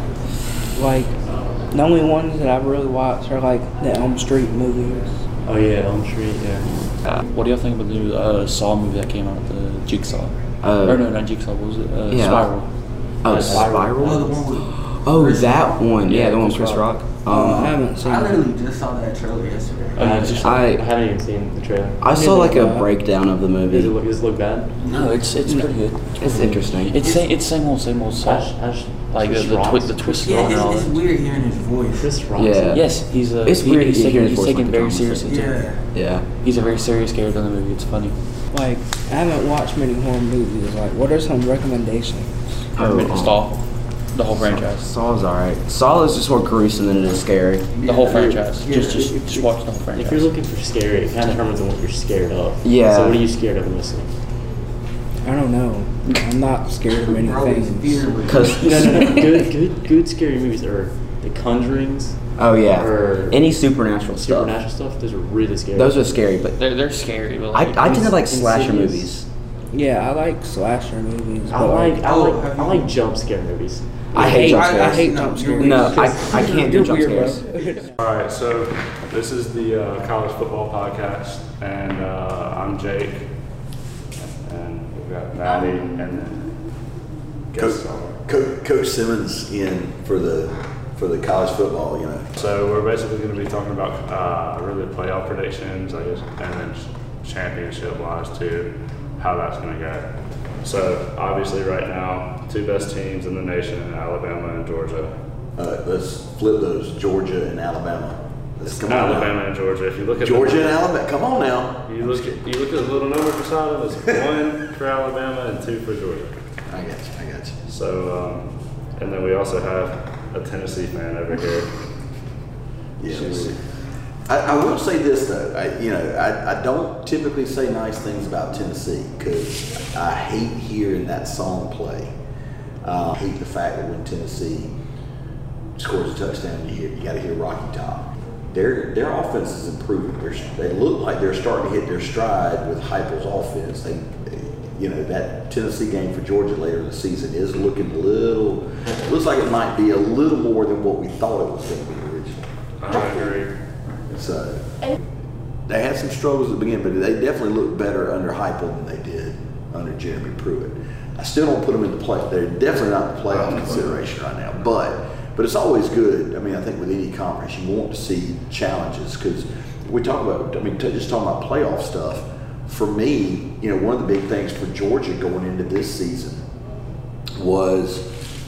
Like, the only ones that I've really watched are like the Elm Street movies. Oh yeah, Elm Street. Yeah. Uh, what do y'all think about the new uh, Saw movie that came out, the Jigsaw? Uh, or no, not Jigsaw. What was it? Uh, yeah. Spiral. oh, Yeah, Spiral. Oh, the one with. Oh, that one. Yeah, Yeah, the one with Chris Chris Rock. I Um, haven't seen I it. literally just saw that trailer yesterday. Oh, you just I, I I haven't even seen the trailer. I saw like a have I. breakdown of the Does it movie. look does it look bad? No, it's it's pretty good. It's interesting. It's same it's same old same old I Saw. just, Like the Chris the, Rock's- twi- the twist Yeah, on and all it's, it's weird hearing his voice. Chris Rock. Yeah. Yes, he's a It's he- weird he's to hear taken, his he's voice taken like very seriously too. Yeah. Yeah. He's a very serious character in the movie. It's funny. Like, I haven't watched many horror movies. Like, what are some recommendations? Oh, Saw, the whole franchise, Saw's alright. Saw is just more gruesome than it is scary. the whole franchise. Yeah. Just just just watch the whole franchise. If you're looking for scary, it kind of determines on what you're scared of. Yeah. So what are you scared of in this one? I don't know. I'm not scared of many things. Cause No, no, no. good, good, good scary movies are The Conjurings, oh yeah, or any supernatural stuff. supernatural stuff. Those are really scary. Those are scary, but They're they're scary, but I like, I tend to like slasher movies. Yeah, I like slasher movies. I but, like I Oh, like have I like jump scare movies. I hate jump I, I hate No, jump scares. No, I, I can't do jump scares. All right, so this is the uh, college football podcast, and uh, I'm Jake, and we've got Maddie, and then guest star. Coach, Coach Simmons in for the for the college football. You know, So we're basically going to be talking about uh, really playoff predictions, I guess, and then championship wise too, how that's going to go. So obviously, right now, two best teams in the nation, Alabama and Georgia. uh, let's flip those Georgia and Alabama. Let's come on now. Alabama and Georgia. If you look at Georgia and Alabama. Come on now. You look at you look at the little number beside them. It's one for Alabama and two for Georgia. I got you. I got you. So, um, and then we also have a Tennessee fan over here. Yeah. She's- I, I will say this though, I, you know, I, I don't typically say nice things about Tennessee because I hate hearing that song play. Uh, I hate the fact that when Tennessee scores a touchdown, you hear you got to hear Rocky Top. Their their offense is improving. They're, they look like they're starting to hit their stride with Heupel's offense. They, you know, that Tennessee game for Georgia later in the season is looking a little. Looks like it might be a little more than what we thought it was going to be originally. I agree. So they had some struggles at the beginning, but they definitely looked better under Heupel than they did under Jeremy Pruitt. I still don't put them in the play. They're definitely not in the playoff consideration right now, but but it's always good. I mean, I think with any conference, you want to see challenges because we talk about. I mean, t- just talking about playoff stuff. For me, you know, one of the big things for Georgia going into this season was